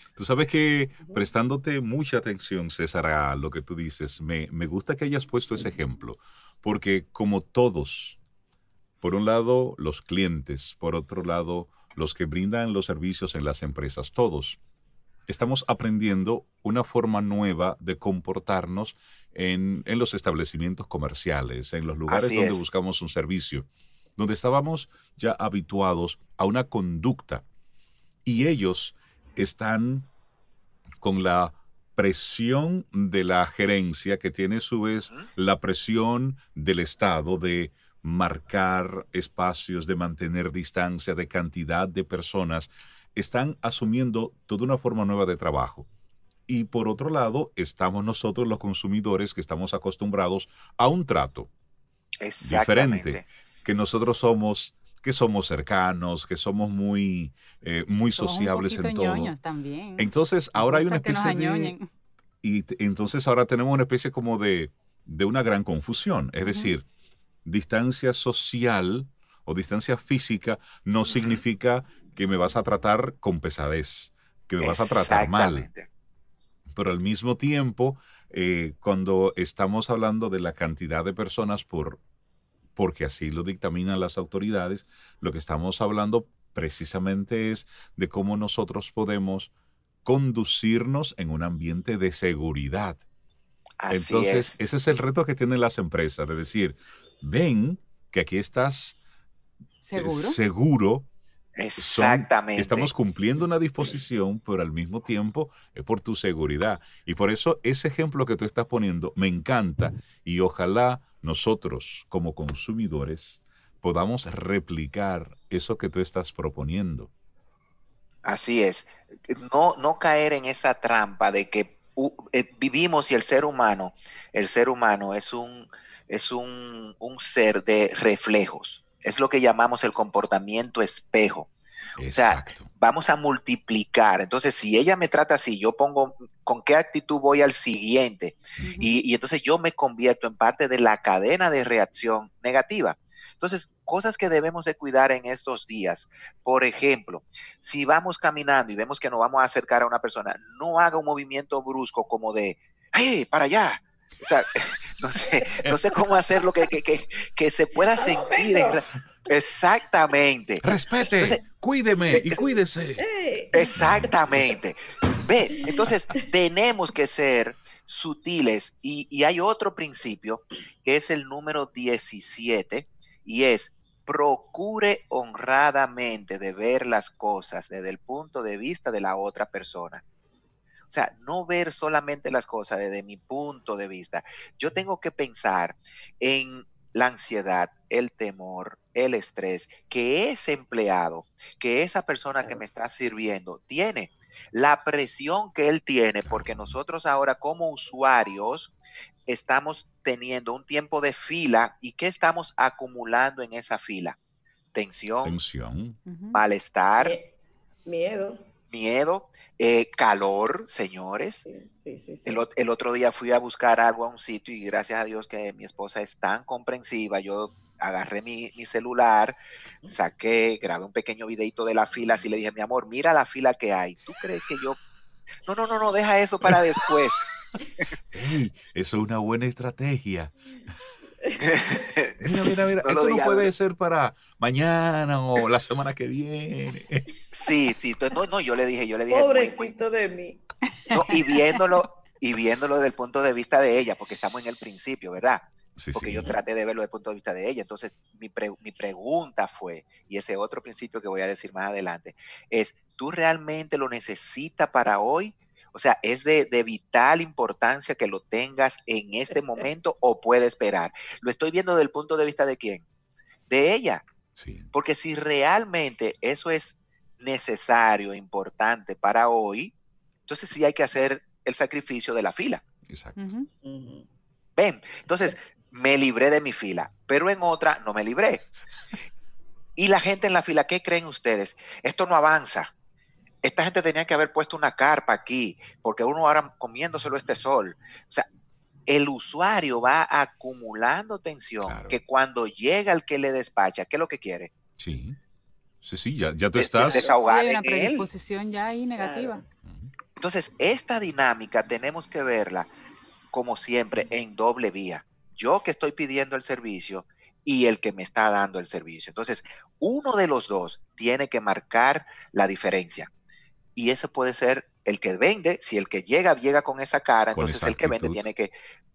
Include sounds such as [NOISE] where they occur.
Tú sabes que prestándote mucha atención, César, a lo que tú dices, me, me gusta que hayas puesto ese ejemplo, porque como todos, por un lado los clientes, por otro lado los que brindan los servicios en las empresas, todos estamos aprendiendo una forma nueva de comportarnos en, los establecimientos comerciales, en los lugares donde buscamos un servicio, donde estábamos ya habituados a una conducta. Y ellos están con la presión de la gerencia que tiene a su vez la presión del Estado de marcar espacios, de mantener distancia, de cantidad de personas están asumiendo toda una forma nueva de trabajo. Y por otro lado, estamos nosotros los consumidores que estamos acostumbrados a un trato diferente, que nosotros somos que somos cercanos, que somos muy, eh, muy sociables en todo. También. Entonces ahora hay una especie de, y entonces ahora tenemos una especie como de, de una gran confusión. Es decir, distancia social o distancia física no significa que me vas a tratar con pesadez, que me vas a tratar mal. Pero al mismo tiempo, eh, cuando estamos hablando de la cantidad de personas por, porque así lo dictaminan las autoridades, lo que estamos hablando precisamente es de cómo nosotros podemos conducirnos en un ambiente de seguridad. Entonces, ese es el reto que tienen las empresas, de decir, ven que aquí estás eh, seguro, Exactamente. estamos cumpliendo una disposición, pero al mismo tiempo es por tu seguridad. Y por eso ese ejemplo que tú estás poniendo me encanta y ojalá nosotros como consumidores podamos replicar eso que tú estás proponiendo. Así es. No, no caer en esa trampa de que eh, vivimos y el ser humano, el ser humano es un, es un, un ser de reflejos es lo que llamamos el comportamiento espejo. O sea, vamos a multiplicar. Entonces, si ella me trata así, yo pongo con qué actitud voy al siguiente. y, entonces yo me convierto en parte de la cadena de reacción negativa. Entonces, cosas que debemos de cuidar en estos días. Por ejemplo, si vamos caminando y vemos que nos vamos a acercar a una persona, no haga un movimiento brusco como de, ¡ay, para allá! O sea, [LAUGHS] no sé, no sé cómo hacerlo que, que, que, se pueda sentir. Exactamente. Respete, cuídeme y cuídese. Exactamente. Ve, entonces tenemos que ser sutiles y, y hay otro principio que es el número 17 y es procure honradamente de ver las cosas desde el punto de vista de la otra persona. O sea, no ver solamente las cosas desde mi punto de vista. Yo tengo que pensar en la ansiedad, el temor, el estrés que ese empleado, que esa persona que me está sirviendo tiene, la presión que él tiene, porque nosotros ahora como usuarios estamos teniendo un tiempo de fila y qué estamos acumulando en esa fila. Tensión, Tensión. malestar, miedo, miedo, eh, calor, señores. el, otro día fui a buscar agua a un sitio y gracias a Dios que mi esposa es tan comprensiva, yo agarré mi, celular, saqué, grabé un pequeño videito de la fila, así le dije, mi amor, mira la fila que hay. ¿Tú crees que yo... [LAUGHS] No, no, no, no, deja eso para después. [LAUGHS] eso es una buena estrategia. [LAUGHS] mira, mira, mira, esto no puede ser para mañana o la semana que viene. Sí, sí, no, no, yo le dije, yo le dije. Pobrecito de mí. y viéndolo, y viéndolo desde el punto de vista de ella, porque estamos en el principio, ¿verdad? porque yo traté de verlo desde el punto de vista de ella. Entonces, mi, mi pregunta fue, y ese otro principio que voy a decir más adelante, es, ¿tú realmente lo necesitas para hoy? O sea, ¿es de, vital importancia que lo tengas en este momento o puede esperar? Lo estoy viendo desde el punto de vista de quién? De ella. Porque si realmente eso es necesario, importante para hoy, entonces sí hay que hacer el sacrificio de la fila. Exacto. Ven, entonces me libré de mi fila, pero en otra no me libré. Y la gente en la fila, ¿qué creen ustedes? Esto no avanza esta gente tenía que haber puesto una carpa aquí, porque uno ahora comiéndoselo este sol. O sea, el usuario va acumulando tensión que cuando llega el que le despacha, ¿qué es lo que quiere? Sí. Sí, sí, ya, ya tú estás. Desahogar sí, una predisposición ya ahí negativa. Entonces, esta dinámica tenemos que verla, como siempre, en doble vía. Yo que estoy pidiendo el servicio y el que me está dando el servicio. Entonces, uno de los dos tiene que marcar la diferencia y ese puede ser el que vende. Si el que llega, llega con esa cara, entonces el que vende tiene que